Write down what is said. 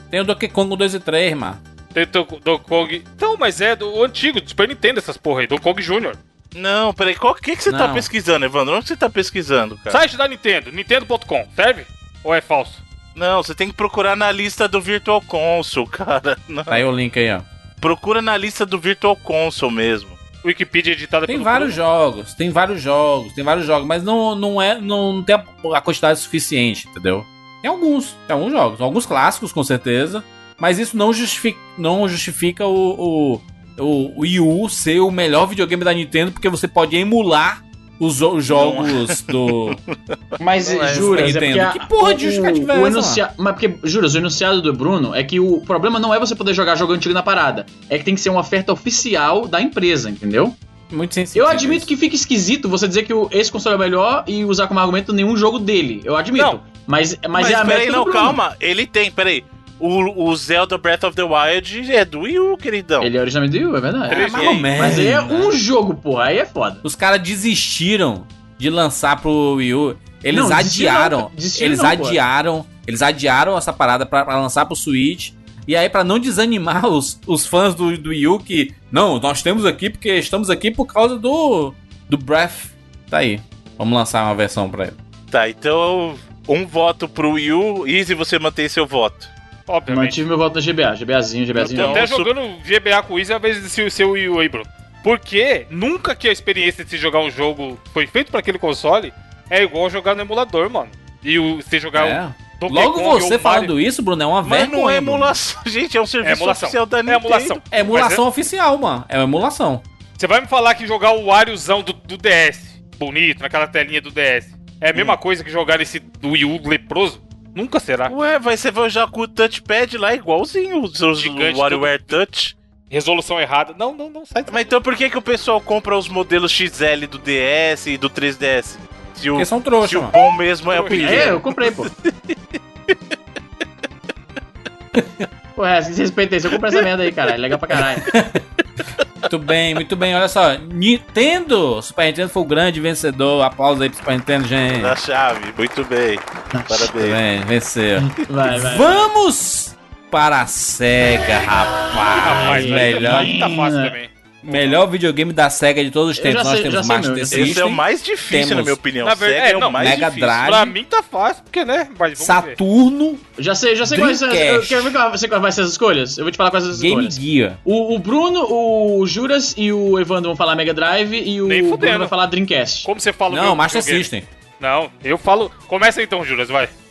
Tem o Donkey Kong 2 e 3, mano. Tem Don- Donkey Kong. Então, mas é do antigo, do Super Nintendo, essas porra aí. Donkey Kong Jr. Não, peraí, qual que, que você tá Não. pesquisando, Evandro? Onde você tá pesquisando, cara? Site da Nintendo, nintendo.com. Serve? Ou é falso? Não, você tem que procurar na lista do Virtual Console, cara. Não. Tá aí o link aí, ó. Procura na lista do Virtual Console mesmo. Wikipedia é editada Tem pelo vários jogos, tem vários jogos, tem vários jogos, mas não, não é não, não tem a, a quantidade suficiente, entendeu? Tem alguns, tem alguns jogos, alguns clássicos com certeza, mas isso não justifica, não justifica o, o, o Wii U ser o melhor videogame da Nintendo, porque você pode emular os, jo- os jogos do. Mas Não é, juras, Super é porque Nintendo. a- Que porra de o- justificativa é o essa, enuncia... Mas porque, juras, o enunciado do Bruno é que o problema não é você poder jogar jogo antigo na parada. É que tem que ser uma oferta oficial da empresa, entendeu? Muito sensível. Eu admito que fica esquisito você dizer que o- esse console é melhor e usar como argumento nenhum jogo dele. Eu admito. Não. Mas, mas, Mas, é a peraí, meta do não, Bruno. calma. Ele tem, peraí. O, o Zelda Breath of the Wild é do Wii U, queridão. Ele é originalmente do Wii, é verdade. É, Três mais ou games. menos, Mas aí né? é um jogo, porra. Aí é foda. Os caras desistiram de lançar pro Wii U. Eles Não, desistiram não, adiaram. cara. Desistiram eles não, pô. adiaram. Eles adiaram essa parada pra, pra lançar pro Switch. E aí, pra não desanimar os, os fãs do, do Wii U, que. Não, nós temos aqui porque estamos aqui por causa do. Do Breath. Tá aí. Vamos lançar uma versão pra ele. Tá, então um voto pro Wii U. Easy, você mantém seu voto. Bruno. Obviamente. Mantive meu voto no GBA. GBAzinho, GBAzinho. Então, Não, Até su- jogando GBA com o Easy, às vezes se o seu Wii U aí, Bruno. Porque nunca que a experiência de se jogar um jogo foi feito pra aquele console é igual jogar no emulador, mano. E o, você jogar É. o Donkey Logo Kong ou você o Mario- falando isso, Bruno, é uma Mas vergonha. não é Bruno. emulação, gente, é um É serviço emulação. oficial da É Nintendo. emulação. É emulação oficial, mano. É uma emulação. Você vai me falar que jogar o Wariozão do, do DS, bonito, naquela telinha do DS, é a Hum. mesma coisa que jogar esse do Wii U leproso? Nunca será. Ué, vai ser vai jogar com o touchpad lá igualzinho os seus Gigante, WarioWare Touch. Resolução errada. Não, não, não, sai. Mas então por que, que o pessoal compra os modelos XL do DS e do 3DS? Se o, Porque são trouxas, se o mano. bom mesmo é o Trouxa. primeiro. É, eu comprei, pô. Porra, se respeita isso. Eu comprei essa merda aí, cara. É legal pra caralho. Muito bem, muito bem. Olha só, Nintendo, Super Nintendo foi o grande vencedor. Aplausos aí pro Super Nintendo, gente. Na chave, muito bem. Muito Parabéns. bem, venceu. Vai, vai. É, Vamos para a SEGA, rapaz. Ah, Rapaz, aí melhor, tá, aí tá fácil também. Melhor videogame da SEGA de todos os Eu tempos. já Nós sei- já temos sei Master meu, já sei. System, Esse é o mais difícil, na Temos- minha opinião. Na verdade, Sega é é, não, o mais Mega difícil. Drive. Pra mim tá fácil, porque, né? Mas vamos ver. Saturno, Já sei, já sei quais são. Eu Dreamcast. quero ver qual, sei qual vai ser as escolhas. Eu vou te falar quais são as Game escolhas. Gear. O, o Bruno, o Juras e o Evandro vão falar Mega Drive e o Nem Bruno fudendo. vai falar Dreamcast. Como você fala o Não, meu Master videogame? System. um Não, eu falo. Começa então, Juras, vai.